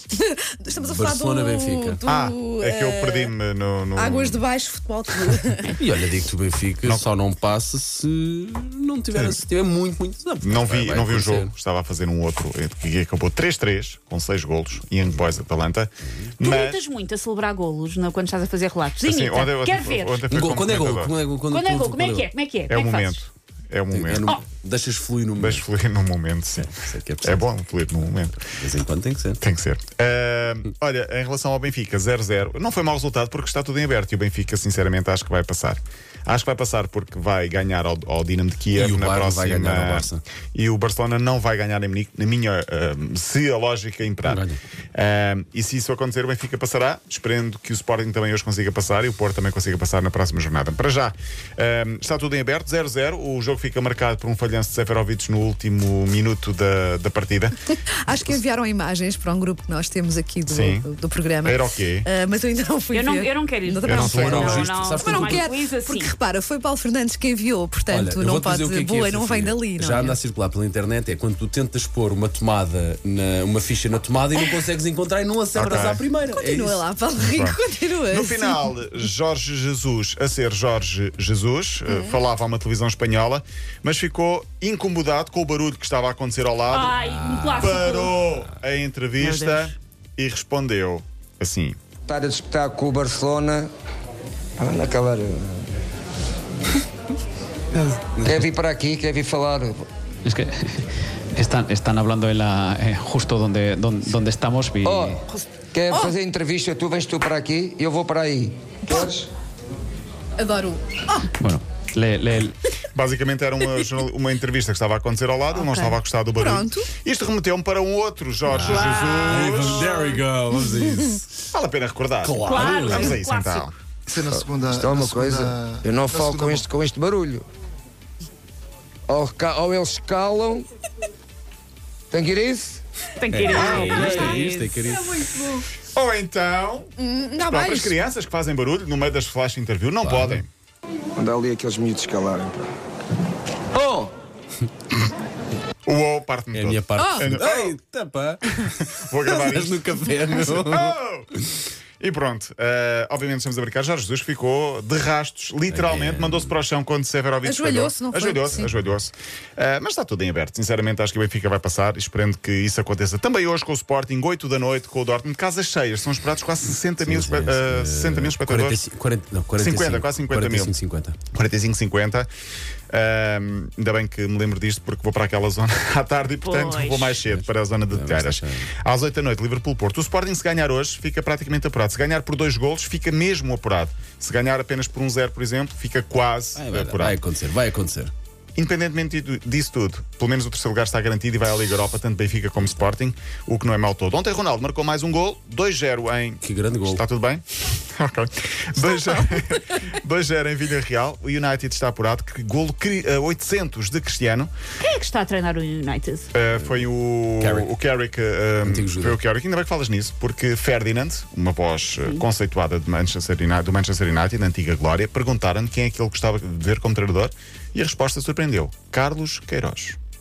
Estamos a falar Barcelona, do. Benfica. do, Ah, Uh, é que eu eh, perdi-me no. no... Águas de Baixo Futebol Clube. E olha, digo-te o Benfica, só não passa se não tiver, se tiver muito, muito tempo. Não Vai- vi, vai não vi o acontecer. jogo, estava a fazer um outro eh, que acabou 3-3, com 6 golos, Young Boys Atalanta. Tu Mas. imitas muito a celebrar golos não, quando estás a fazer relatos. assim, Imita. ontem- ontem- Quer ver? ontem foi Um gol- como Quando é gol? comentador. Quando é gol? Quando é gol? Como é que é? Como é que é? É o Como que fazes? momento. É o É momento. no- Deixas fluir no Deixa momento. fluir no momento, sim. sei que é preciso. É bom fluir no momento. De vez em quando tem que ser. Tem que ser. Ah, olha, em relação ao Benfica, 0-0, não foi mau resultado porque está tudo em aberto e o Benfica, sinceramente, acho que vai passar. Acho que vai passar porque vai ganhar ao, ao Dinamo de Kiev E o na Bayern próxima. vai ganhar ao Barça. E o Barcelona não vai ganhar em Munique, na minha, ah, se a lógica imperar. Não ganha. Ah, e se isso acontecer, o Benfica passará. Esperando que o Sporting também hoje consiga passar e o Porto também consiga passar na próxima jornada. Para já, ah, está tudo em aberto, 0-0. O jogo fica marcado por um falhanço de Seferovic no último minuto da, da partida. Acho que enviaram imagens para um grupo que nós temos aqui do, Sim. do programa. Era o quê? Ah, mas eu ainda não fui Eu não, ver. eu não quero ir. Não, também não, Eu não sou quero. um não, Não, analista. não. Sabes Também não porquê? quero, Quiz assim. porque repara, foi Paulo Fernandes que enviou, Olha, portanto eu não vou-te dizer pode o que é dizer que é, boa, não vem Sofia. dali. Não Já é? anda a circular pela internet é quando tu tentas pôr uma tomada, na, uma ficha na tomada e não consegues encontrar e não acertas Ok. à primeira. Continua é isso. lá, Paulo Rico, continua. No Sim. final, Jorge Jesus a ser Jorge Jesus, eh, falava a uma televisão espanhola, mas ficou incomodado com o barulho que estava a acontecer ao lado. Ai, um clássico. Parou a Meu entrevista Deus. e respondeu assim: Estar a disputar com o Barcelona. Ah, Anda a calar. Quer vir para aqui, quer vir falar. Es que están, están hablando en la, eh, justo donde, donde, donde estamos y Oh, quer fazer entrevista, tu vens tu para aqui e eu vou para aí. Queres? Adoro. Oh, bueno, le- le- Basicamente era uma, jornal- uma entrevista que estava a acontecer ao lado, ele não Ok. estava a gostar do barulho. Pronto. Isto remeteu-me para um outro Jorge Jesus. There we go, vamos a isso. Vale a pena recordar. Claro, Vamos a é um isso clássico. então. Isso é na segunda. Isto é uma na segunda- coisa. Eu não na falo com segunda- este, com este barulho. Ou, ca- ou eles calam. Tem que ir a isso? Tem que ir. É isto, é isto, é que era isto. Ou então, Não, as próprias mais. crianças que fazem barulho no meio das flash interview não podem. Manda ali aqueles miúdos calarem. pá. Oh! O ou parte-me É a todo. minha parte. Oh. Eita, pá. Vou gravar Estás isto. no café, meu. Oh! E pronto, eh, obviamente estamos a brincar. Jorge Jesus ficou de rastos, literalmente, mandou-se para o chão quando Severovic Ajoelhou-se, pegou. não foi? Ajoelhou-se, Sim. ajoelhou-se. Eh, mas está tudo em aberto. Sinceramente, acho que o Benfica vai passar, esperando que isso aconteça também hoje com o Sporting, 8 da noite, com o Dortmund. Casas cheias, são esperados quase 60 mil, espe- ah, eh, 60 mil espectadores. 45, 40, não, 45, 50, quase 50 mil. 45, 50. 45, 50. Ahm, ainda bem que me lembro disto porque vou para aquela zona à tarde e, portanto, Pois. vou mais cedo para a zona de Telheiras. está cheio. Às 8 da noite, Liverpool Porto. O Sporting, se ganhar hoje, fica praticamente apurado. Se ganhar por dois golos, fica mesmo apurado. Se ganhar apenas por um zero, por exemplo, fica quase Vai, vai, apurado. vai acontecer, vai acontecer. Independentemente di- disso tudo, pelo menos o terceiro lugar está garantido e vai à Liga Europa, tanto Benfica como Sporting, o que não é mal todo. Ontem Ronaldo marcou mais um gol, 2-0 em. Que grande gol. Está tudo bem? ok. 2-0 2-0 em Vila Real. O United está apurado. Que golo cri- eh, 800 de Cristiano. Quem é que está a treinar o United? Eh, foi o Carrick. o Carrick. eh, Antigo judeu. foi o Carrick. Ainda bem que falas nisso, porque Ferdinand, uma voz eh, conceituada de Manchester United, do Manchester United, da antiga glória, perguntaram quem é que ele gostava de ver como treinador e a resposta surpreendeu: Carlos Queiroz.